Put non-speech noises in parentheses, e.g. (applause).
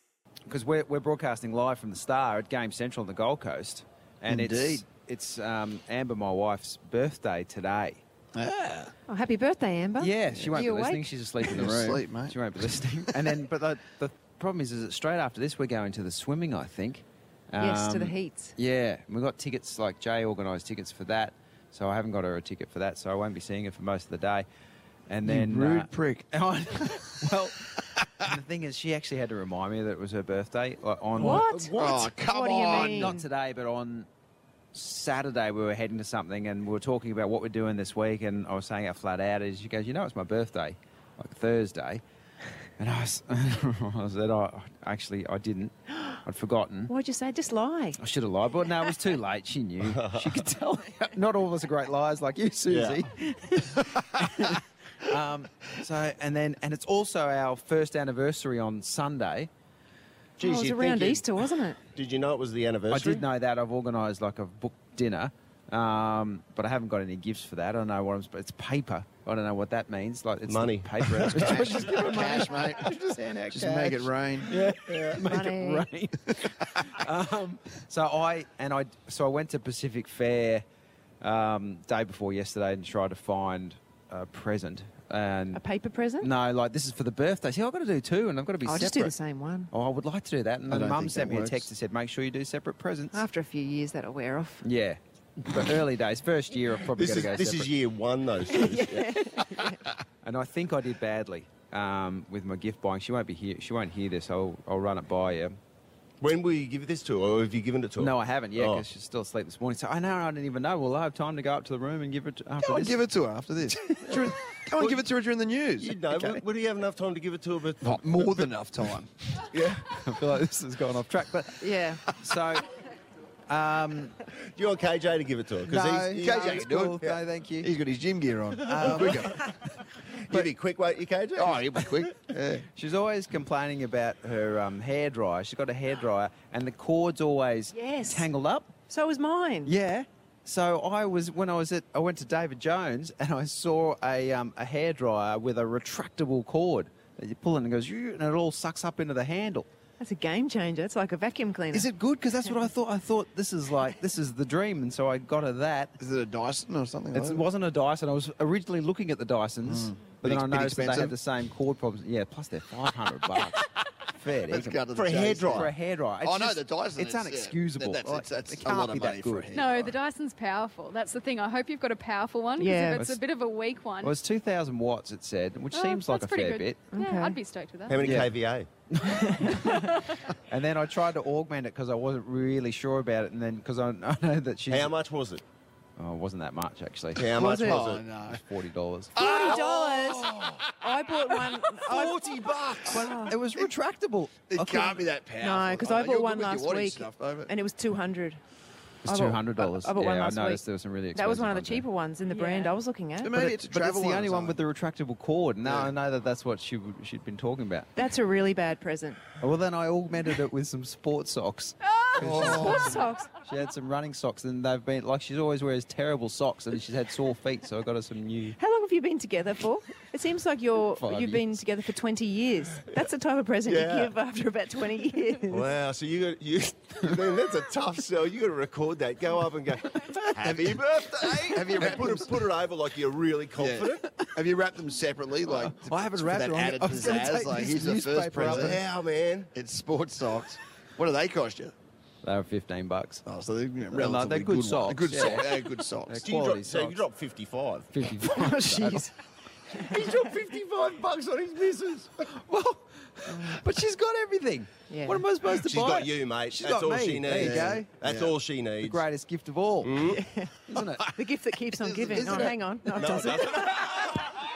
because we're, we're broadcasting live from the Star at Game Central on the Gold Coast, and Indeed. it's it's um, Amber, my wife's birthday today. Oh, happy birthday, Amber. Yeah, she won't you be listening. awake? She's asleep in (laughs) the You're room. asleep, mate. She won't be listening. and then, but the, the problem is, is that straight after this, we're going to the swimming. I think. Yes, to the Um, heats. Yeah, and we got tickets. Like Jay organised tickets for that, so I haven't got her a ticket for that, so I won't be seeing her for most of the day. And then rude uh, prick. (laughs) Oh, I- (laughs) well, and the thing is, she actually had to remind me that it was her birthday. Like on What? What? Oh, come What do you on. mean? not today, but on Saturday we were heading to something and we were talking about what we're doing this week, and I was saying out flat out is she goes, you know, it's my birthday, like Thursday, and I, was, (laughs) I said, oh, actually, I didn't, I'd forgotten. Why'd you say? Just lie. I should have lied, but no, it was too late. She knew. She could tell. (laughs) Not all of us are great liars like you, Susie. (laughs) um, so, and then, and it's also our first anniversary on Sunday. Oh, it was you'd around think you'd- Easter, (laughs) wasn't it? Did you know it was the anniversary? I did know that. I've organised like I've booked dinner, um, but I haven't got any gifts for that. I don't know what I'm. sp- It's paper. I don't know what that means. Like it's Money. the (laughs) paper. Just give her cash, mate. (laughs) Just make it rain. Money. rain. um, so I and I so I went to Pacific Fair um, day before yesterday and tried to find a present. And A paper present? no, like this is for the birthday. See, I've got to do two, and I've got to be I'll separate. Oh, just do the same one. Oh, I would like to do that. And I then don't Mum think sent that me a works. text and said, "Make sure you do separate presents." After a few years, that'll (laughs) wear off. yeah, but early days, first year, I've probably This got to go is this separate. is year one though. Suze. and I think I did badly um, with my gift buying. She won't be here. She won't hear this. I'll I'll run it by you. When will you give this to, her, or have you given it to? her? No, I haven't yet Oh. because she's still asleep this morning. So I know I didn't even know. Well, I have time to go up to the room and give it to, after Go and this. give it to her after this. (laughs) During- Go and give it to her during the news. (laughs) You know, Okay. would, would he have enough time to give it to her? But Not more than enough time. (laughs) I feel like this has gone off track. But Yeah. (laughs) so do you want KJ to give it to her? no, he's, he's, no, KJ it's can do it. cool. Yeah. No, thank you. He's got his gym gear on. (laughs) you'd be quick, won't you, KJ? oh, he'll be quick. Yeah. She's always complaining about her um, hair dryer. She's got a hair dryer, and the cord's always Yes. tangled up. So was mine. Yeah. So I was when I was at I went to David Jones and I saw a um, a hair dryer with a retractable cord that you pull in and it goes "Yoo," and it all sucks up into the handle. That's a game changer. It's like a vacuum cleaner. Is it good? Because that's what I thought. I thought this is like this is the dream, and so I got her that. Is it a Dyson or something? It like that? wasn't a Dyson. I was originally looking at the Dysons, but Bit then I Mm. ex- noticed bit that they expensive. had the same cord problems. Yeah, plus they're five (laughs) hundred bucks. Fair Let's dinkum. cut to the For a hair chase. dryer. For a hair dryer. Oh, I know the Dyson It's is, yeah, unexcusable. that- that's- Like, that's- it that's a can't lot of be that money for a good. hair No, the Dyson's powerful. That's the thing. I hope you've got a powerful one. 'cause Yeah. If it's a bit of a weak one. Well, it's two thousand watts. It said, which oh, seems like a that's pretty fair good. bit. Yeah, Okay. I'd be stoked with that. How many Yeah. KVA? And then I tried to augment it because I wasn't really sure about it. And then because I, (laughs) I know that she's How much was it? oh, it wasn't that much actually. How Was much it? was Oh, it? no. It was forty dollars. Forty dollars. Oh. I (laughs) bought one. (laughs) I, Forty bucks. Oh, It was retractable. It I can't couldn't- be that powerful. no, because Oh, I you're bought good one with your last wattage week, stuff, David. and it was two hundred. It's two hundred dollars. I bought one yeah, last I noticed week. there was some really expensive. That was one of the ones there. cheaper ones in the Yeah. brand I was looking at. So But, maybe it's, it's a but it's travel the one or only one something. with the retractable cord. Now Yeah. I know that that's what she w- she'd been talking about. That's a really bad present. Well, then I augmented it with some sports (laughs) socks. Oh. (laughs) Sports socks. She had some running socks, and they've been like she's always wears terrible socks, and she's had sore feet. So I got her some new. How long have you been together for? It seems like (laughs) you're Five you've been years. together for twenty years. That's the type of present Yeah. you give after about twenty years. Wow, so you got you. (laughs) man, that's a tough sell. You got to record that. Go up and go. Happy birthday! Have you put it, put it over like you're really confident? (laughs) Yeah. Have you wrapped them separately? Like (laughs) I haven't for wrapped that it. I'm- (laughs) added I was gonna pizzazz. take Like this here's the first newspaper up present. and- Wow, man. It's sports socks. What do they cost you? They were fifteen bucks. Oh, so they're you know, they're relatively good ones. socks, Good yeah. socks. They're good socks. Do you drop, Quality so you socks. dropped 55. Fifty bucks. (laughs) He dropped 55 bucks on his missus. (laughs) well, but she's got everything. Yeah. What am I supposed to She's buy? got you, mate. She's That's got all me. she needs. Mm. There you go. That's Yeah. all she needs. The greatest gift of all, (laughs) isn't it? The gift that keeps on giving. isn't oh, it? hang on. No, it doesn't.